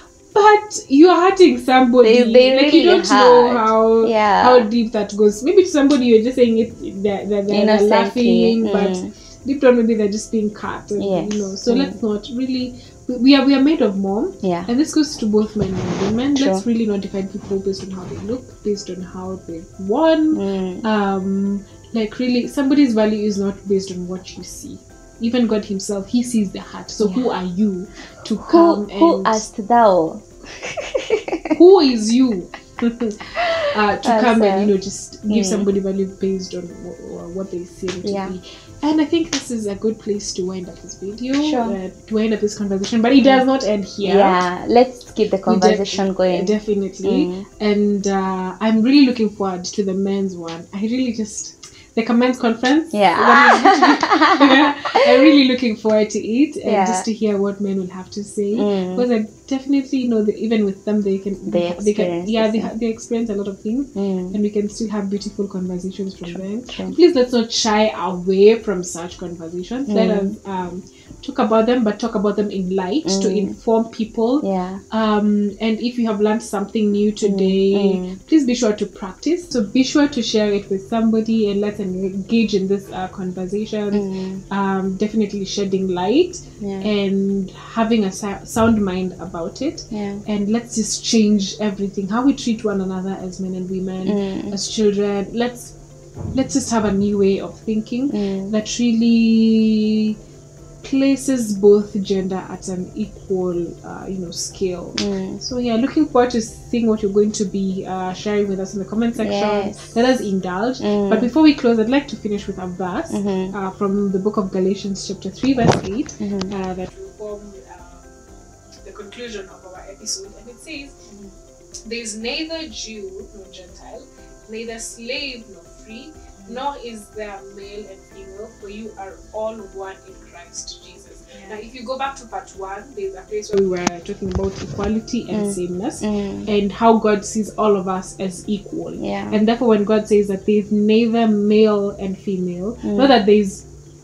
But you're hurting somebody. They- they like you don't know how Yeah. how deep that goes. Maybe to somebody you're just saying it they're, they're, they're Innocently. laughing, but Mm. deep down maybe they're just being cut. And, Yes. You know. So Mm. let's not really. We are we are made of more. yeah And this goes to both men and women. Sure. Let's really not define people based on how they look, based on how they've won. Mm. Um, like really, somebody's value is not based on what you see. Even God Himself, He sees the heart. So who are you to come who and asked thou who is you uh, to come and you know just give Mm. somebody value based on wh- what they seem to Yeah. be and i think this is a good place to wind up this video Sure. uh, to wind up this conversation but it does not end here. Yeah let's keep the def- conversation going. definitely. Mm. and uh, i'm really looking forward to the men's one. I really just like a men's conference yeah i'm really looking forward to it and Yeah. just to hear what men will have to say Mm. because I definitely know that even with them they can They they can yeah they, they experience a lot of things Mm. and we can still have beautiful conversations from them true. please let's not shy away from such conversations let Mm. us um, talk about them but talk about them in light to Mm. inform people yeah um, and if you have learned something new today Mm. please be sure to practice so be sure to share it with somebody and let's engage in this uh, conversation Mm. um, definitely shedding light yeah and having a sou- sound mind about it yeah and let's just change everything how we treat one another as men and women Mm. as children let's let's just have a new way of thinking Mm. that really places both gender at an equal uh, you know scale Mm. so yeah looking forward to seeing what you're going to be uh, sharing with us in the comment section Yes. let us indulge Mm. but before we close i'd like to finish with a verse Mhm. uh, from the book of galatians chapter 3 verse 8 Mhm. uh, that will form um, the conclusion of our episode. And it says, There is neither Jew nor Gentile, neither slave nor free, nor is there male and female, for you are all one in Christ Jesus. Now, if you go back to part one, there's a place where we were talking about equality and Mm. sameness. Mm. And how God sees all of us as equal. Yeah. And therefore, when God says that there's neither male and female, Mm. not that there's